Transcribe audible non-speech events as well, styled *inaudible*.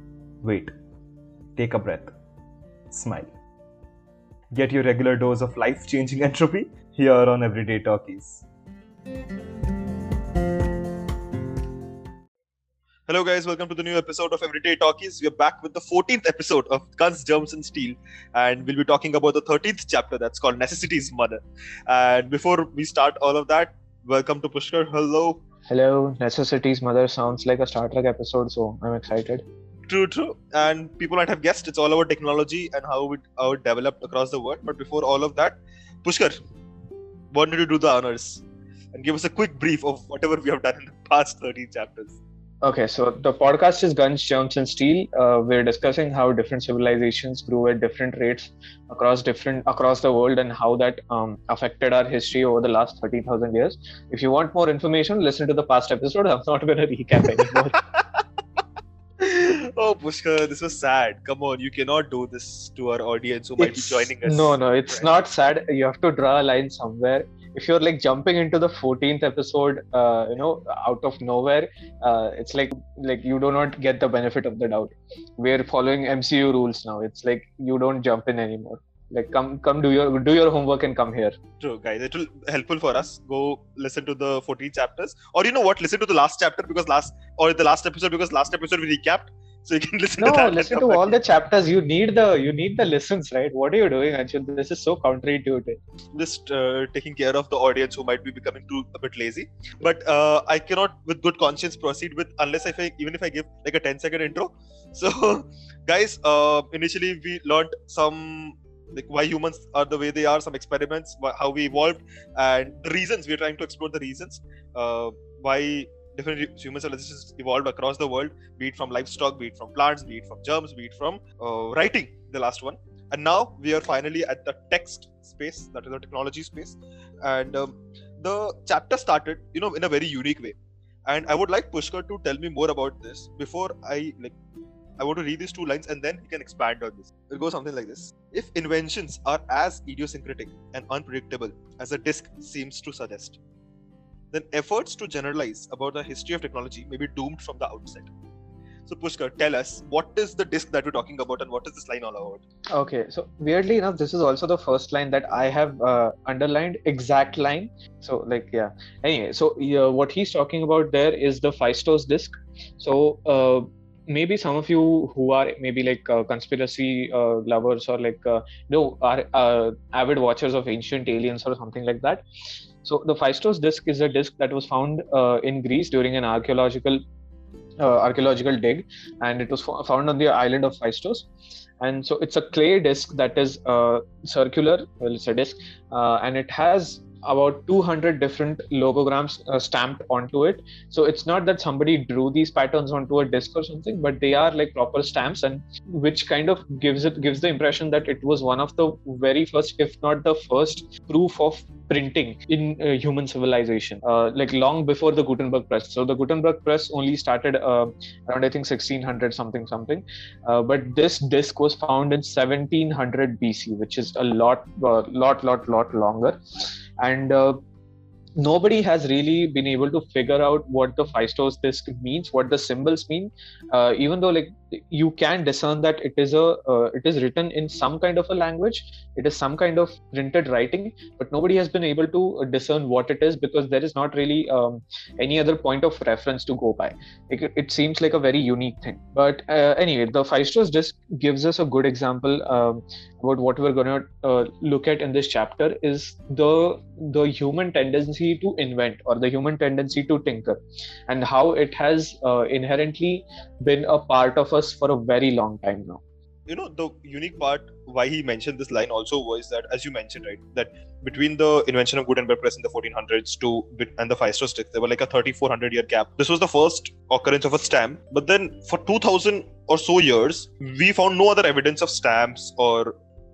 wait, take a breath, smile. Get your regular dose of life changing *laughs* entropy here on Everyday Talkies. Hello, guys. Welcome to the new episode of Everyday Talkies. We are back with the 14th episode of Guns, Germs, and Steel, and we'll be talking about the 13th chapter that's called Necessity's Mother. And before we start all of that, welcome to Pushkar. Hello. Hello, Necessity's Mother sounds like a Star Trek episode, so I'm excited. True, true. And people might have guessed it's all about technology and how it, how it developed across the world. But before all of that, Pushkar, why don't you do the honors and give us a quick brief of whatever we have done in the past 13 chapters? Okay, so the podcast is Guns, Germs, and Steel. Uh, we're discussing how different civilizations grew at different rates across different across the world and how that um, affected our history over the last thirteen thousand years. If you want more information, listen to the past episode. *laughs* I'm not going to recap anymore. *laughs* oh, Pushkar, this was sad. Come on, you cannot do this to our audience who might be joining us. No, no, it's Right. not sad. You have to draw a line somewhere. If you're like jumping into the 14th episode, uh, you know, out of nowhere, uh, it's like like you do not get the benefit of the doubt. We're following MCU rules now. It's like you don't jump in anymore. Like come come do your do your homework and come here. True, guys. It will helpful for us. Go listen to the 14 chapters, or you know what? Listen to the last chapter because last or the last episode because last episode we recapped, so you can *laughs* listen No, to that. listen to all the chapters. You need the you need the listens, right? What are you doing, Anshul? This is so counterintuitive. Just uh, taking care of the audience who might be becoming too a bit lazy. But uh, I cannot, with good conscience, proceed with unless if I even if I give like a 10 second intro. *laughs* So, guys, uh, initially we learned some like why humans are the way they are, some experiments, how we evolved, and the reasons. We're trying to explore the reasons uh, why different human civilizations evolved across the world, be it from livestock, be it from plants, be it from germs, be it from uh, writing. The last one, and now we are finally at the text space, that is the technology space, and um, the chapter started, you know, in a very unique way. And I would like Pushkar to tell me more about this before I like. I want to read these two lines and then he can expand on this. It goes something like this If inventions are as idiosyncratic and unpredictable as a disk seems to suggest, then efforts to generalize about the history of technology may be doomed from the outset. So, Pushkar, tell us what is the disk that we're talking about and what is this line all about? Okay, so weirdly enough, this is also the first line that I have uh, underlined exact line. So like yeah. Anyway, so yeah, what he's talking about there is the Phaistos disk. So uh, maybe some of you who are maybe like uh, conspiracy uh, lovers or like uh, no are uh, avid watchers of ancient aliens or something like that. So the Phaistos disk is a disk that was found uh, in Greece during an archaeological uh, archaeological dig, and it was fo- found on the island of Phaistos and so it's a clay disc that is circular well it's a disc uh, and it has about 200 different logograms uh, stamped onto it. So it's not that somebody drew these patterns onto a disc or something but they are like proper stamps and which kind of gives it gives the impression that it was one of the very first if not the first proof of printing in uh, human civilization uh, like long before the gutenberg press. So the gutenberg press only started uh, around i think 1600 something something. Uh, but this disc was found in 1700 BC, which is a lot, uh, lot, lot, lot longer, and uh, nobody has really been able to figure out what the Phaistos disc means, what the symbols mean. Uh, even though like you can discern that it is a, uh, it is written in some kind of a language, it is some kind of printed writing, but nobody has been able to discern what it is because there is not really um, any other point of reference to go by. It, it seems like a very unique thing. But uh, anyway, the five Phaistos just gives us a good example um, about what we're going to uh, look at in this chapter is the the human tendency to invent or the human tendency to tinker and how it has uh, inherently been a part of us for a very long time now. You know the unique part why he mentioned this line also was that as you mentioned right that between the invention of gutenberg press in the 1400s to and the Phaistos stick there were like a 3400 year gap. This was the first occurrence of a stamp but then for 2000 or so years we found no other evidence of stamps or